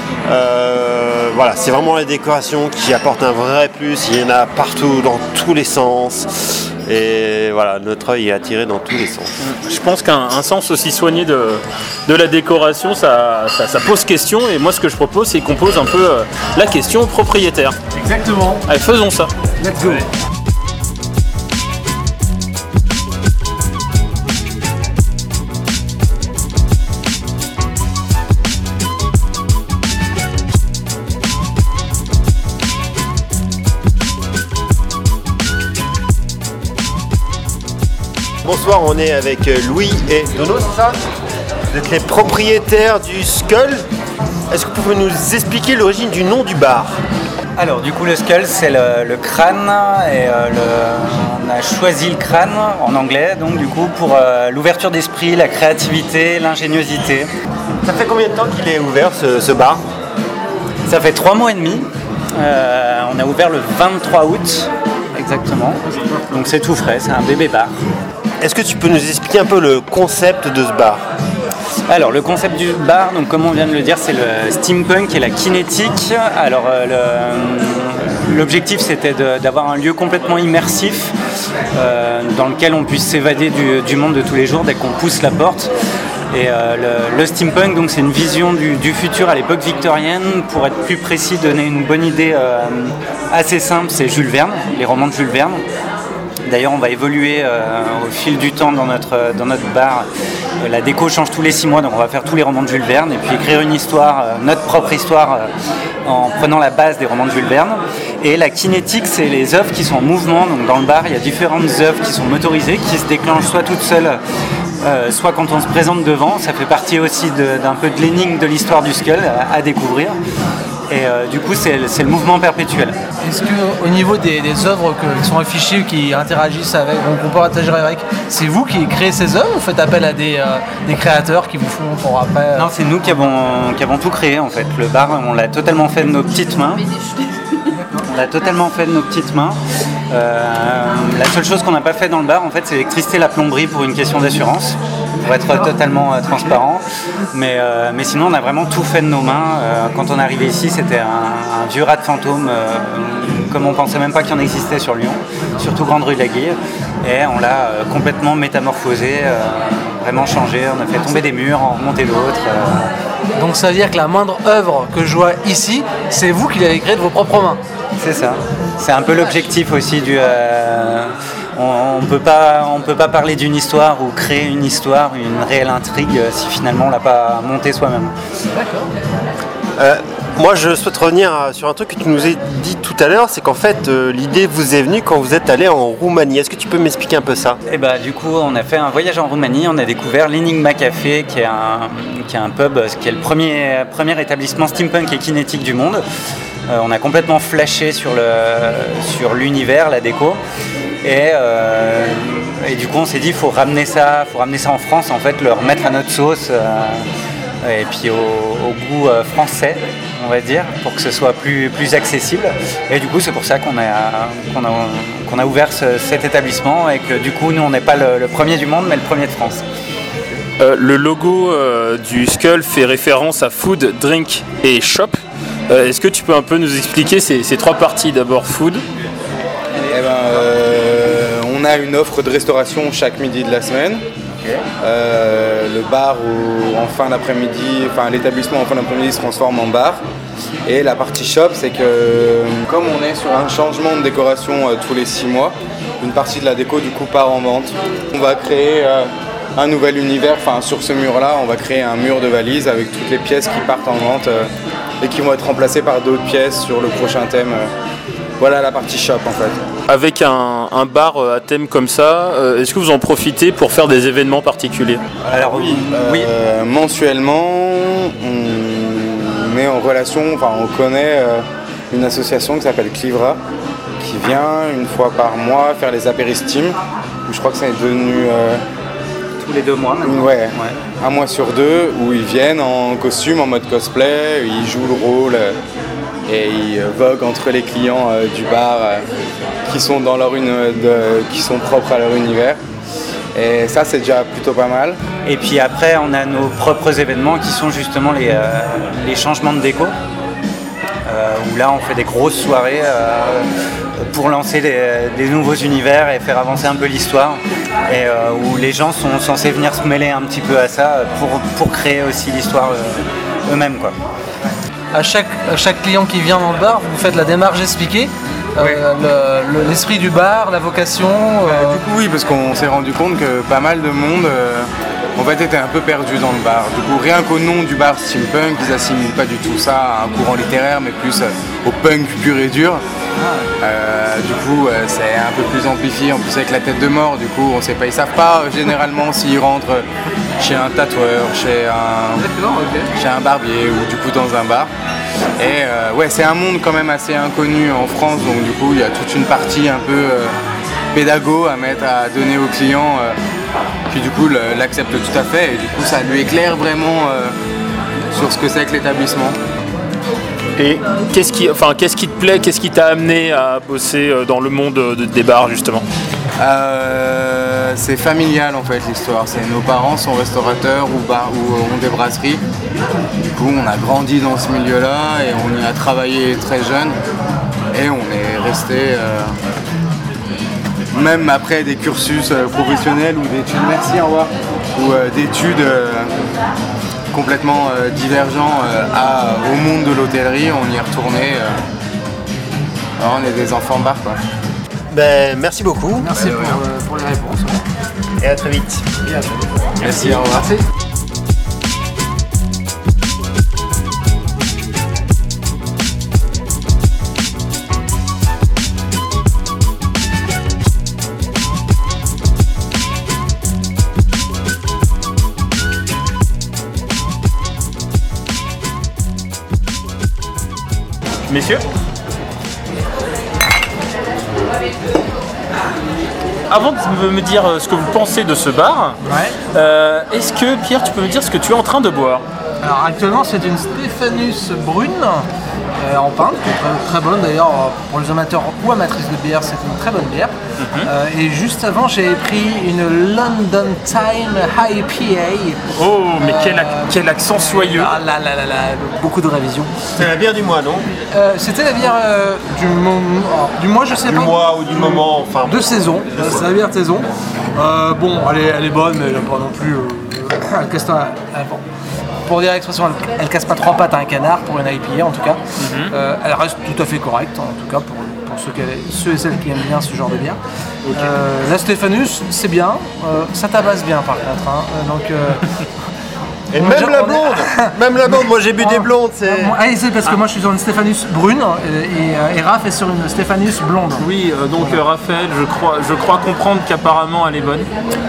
Euh, voilà, c'est vraiment la décoration qui apporte un vrai plus. Il y en a partout, dans tous les sens. Et voilà, notre œil est attiré dans tous les sens. Je pense qu'un un sens aussi soigné de, de la décoration, ça, ça, ça pose question. Et moi, ce que je propose, c'est qu'on pose un peu euh, la question au propriétaire. Exactement. Allez, faisons ça. Let's go. Bonsoir, on est avec euh, Louis et Dono, c'est ça? Vous êtes les propriétaires du Skull. Est-ce que vous pouvez nous expliquer l'origine du nom du bar? Alors du coup le skull c'est le, le crâne et euh, le- on a choisi le crâne en anglais donc du coup pour euh, l'ouverture d'esprit, la créativité, l'ingéniosité. Ça fait combien de temps qu'il est ouvert ce, ce bar? Ça fait trois mois et demi. Euh, on a ouvert le 23 août exactement. Donc c'est tout frais, c'est un bébé bar. Est-ce que tu peux nous expliquer un peu le concept de ce bar? Alors le concept du bar, donc comme on vient de le dire, c'est le steampunk et la kinétique. Alors euh, le- l'objectif c'était d'avoir un lieu complètement immersif euh, dans lequel on puisse s'évader du, monde de tous les jours dès qu'on pousse la porte. Et euh, le, steampunk, donc c'est une vision du, futur à l'époque victorienne. Pour être plus précis, donner une bonne idée euh, assez simple, c'est Jules Verne, les romans de Jules Verne. D'ailleurs, on va évoluer euh, au fil du temps dans notre, notre bar. Euh, la déco change tous les six mois, donc on va faire tous les romans de Jules Verne et puis écrire une histoire, euh, notre propre histoire, euh, en prenant la base des romans de Jules Verne. Et la kinétique, c'est les œuvres qui sont en mouvement. Donc dans le bar, il y a différentes œuvres qui sont motorisées, qui se déclenchent soit toutes seules, euh, soit quand on se présente devant. Ça fait partie aussi d'un peu de l'énigme de l'histoire du Skull à découvrir. Et euh, du coup, c'est le mouvement perpétuel. Est-ce que au niveau des, des œuvres que- qui sont affichées, qui interagissent avec, donc on peut interagir avec, c'est vous qui créez ces œuvres ou faites appel à des, euh, des créateurs qui vous font pour après euh, Non, c'est nous qui avons, qui avons tout créé en fait. Le bar, on l'a totalement fait de nos petites mains. On l'a totalement fait de nos petites mains. Euh, la seule chose qu'on n'a pas fait dans le bar, en fait, c'est l'électricité et la plomberie pour une question d'assurance, pour être totalement euh, transparent. Mais, euh, mais sinon, on a vraiment tout fait de nos mains. Euh, quand on est arrivé ici, c'était un, un vieux rat de fantôme, comme on pensait même pas qu'il en existait sur Lyon, surtout Grande Rue de la Guille. Et on l'a complètement métamorphosé, vraiment changé. On a fait tomber des murs, en remonter d'autres. Donc ça veut dire que la moindre œuvre que je vois ici, c'est vous qui l'avez créée de vos propres mains. C'est ça. C'est un peu l'objectif aussi du. euh, on ne peut pas, on peut pas parler d'une histoire ou créer une histoire, une réelle intrigue euh, si finalement on l'a pas montée soi-même. Euh, moi, je souhaite revenir sur un truc que tu nous as dit tout à l'heure, c'est qu'en fait, euh, l'idée vous est venue quand vous êtes allé en Roumanie. Est-ce que tu peux m'expliquer un peu ça? Et bah du coup on a fait un voyage en Roumanie, on a découvert l'Enigma Café qui est un, qui est un pub, qui est le premier, premier établissement steampunk et kinétique du monde. Euh, on a complètement flashé sur l'univers, la déco. Et, euh, et du coup on s'est dit il faut ramener ça, faut ramener ça en France en fait, le remettre à notre sauce. euh, et puis au, au goût euh, français, on va dire, pour que ce soit plus, plus accessible. Et du coup, c'est pour ça qu'on a, qu'on a, qu'on a ouvert ce- cet établissement et que du coup, nous, on n'est pas le, le premier du monde, mais le premier de France. Euh, le logo euh, du Skull fait référence à Food, Drink et Shop. Euh, Est-ce que tu peux un peu nous expliquer ces, ces trois parties? D'abord Food, Eh ben, euh, on a une offre de restauration chaque midi de la semaine. Euh, le bar en fin d'après-midi, enfin l'établissement en fin d'après-midi se transforme en bar. Et la partie shop, c'est que comme on est sur un changement de décoration euh, tous les six mois, une partie de la déco du coup part en vente. On va créer euh, un nouvel univers, enfin sur ce mur-là, on va créer un mur de valise avec toutes les pièces qui partent en vente euh, et qui vont être remplacées par d'autres pièces sur le prochain thème. euh. Voilà la partie shop en fait. Avec un, un bar euh, à thème comme ça, euh, est-ce que vous en profitez pour faire des événements particuliers? Alors oui, oui. Euh, mensuellement, on est en relation, enfin on connaît euh, une association qui s'appelle Clivra, qui vient une fois par mois faire les apéristimes, où je crois que c'est devenu euh, tous les deux mois maintenant. ouais, un mois sur deux, où ils viennent en costume, en mode cosplay, ils jouent le rôle euh, et ils euh, voguent entre les clients euh, du bar euh, qui sont dans leur une, qui sont propres à leur univers. Et ça c'est déjà plutôt pas mal. Et puis après, on a nos propres événements qui sont justement les, les changements de déco. Où là, on fait des grosses soirées pour lancer des, des nouveaux univers et faire avancer un peu l'histoire. Et où les gens sont censés venir se mêler un petit peu à ça pour, pour créer aussi l'histoire eux-mêmes. quoi. À chaque, chaque client qui vient dans le bar, vous faites la démarche expliquée, euh, le- le- l'esprit du bar, la vocation. euh, du coup, oui, parce qu'on s'est rendu compte que pas mal de monde euh, en fait, était un peu perdu dans le bar. Du coup, rien qu'au nom du bar steampunk, ils assimilent pas du tout ça à un courant littéraire, mais plus au punk pur et dur. Euh, du coup, euh, c'est un peu plus amplifié, en plus avec la tête de mort. Du coup, on sait pas, ils savent pas euh, généralement s'ils rentrent chez un tatoueur, chez un, chez un barbier ou du coup dans un bar. Et euh, ouais, c'est un monde quand même assez inconnu en France, donc du coup, il y a toute une partie un peu euh, pédago à mettre à donner aux clients, euh, qui du coup l'acceptent tout à fait, et du coup, ça lui éclaire vraiment euh, sur ce que c'est que l'établissement. Et qu'est-ce qui, enfin, qu'est-ce qui te plaît Qu'est-ce qui t'a amené à bosser euh, dans le monde euh, de- des bars justement? Euh, c'est familial en fait l'histoire. C'est nos parents sont restaurateurs ou, ou ont des brasseries. Du coup, on a grandi dans ce milieu-là et on y a travaillé très jeune. Et on est resté, euh, même après des cursus euh, professionnels ou d'études, merci, au revoir, ou euh, d'études euh, complètement euh, divergents euh, au monde de l'hôtellerie, on y est retourné. euh. On est des enfants bar quoi. Ben, merci beaucoup Merci pour, euh, pour les réponses. et à très vite. Merci, au revoir. Merci. Messieurs? Avant de me dire ce que vous pensez de ce bar, Ouais. euh, est-ce que Pierre, tu peux me dire ce que tu es en train de boire? Alors actuellement c'est une Stéphanus brune euh, en pinte, qui est très, très bonne d'ailleurs euh, pour les amateurs ou amatrices de bière, c'est une très bonne bière. Euh, et juste avant j'ai pris une London Time IPA. Oh, mais quel, ac- quel accent soyeux Ah là là là là, beaucoup de révision. C'est la bière du mois, non Euh, C'était la bière euh, du, alors, du mois je sais Du pas. mois ou du moment, enfin. De saison, Euh, c'est la bière de saison. Euh, bon, elle est, elle est bonne, mais elle n'a pas non plus. euh, pas- elle- bon. Pour dire l'expression, elle, elle casse pas trois pattes à un canard pour une IPA en tout cas. Euh, elle reste tout à fait correcte en tout cas pour, pour ceux, qui- ceux et celles qui aiment bien ce genre de bière. Euh, la Stéphanus, c'est bien, euh, ça tabasse bien par contre. hein. Donc, Et même déjà- la blonde Même la blonde, moi j'ai bu des blondes, c'est. Ah, et c'est parce que moi je suis sur une Stéphanus brune euh, et, euh, et Raph est sur une Stéphanus blonde. Oui, euh, donc euh, Raphaël, je crois, je crois comprendre qu'apparemment elle est bonne.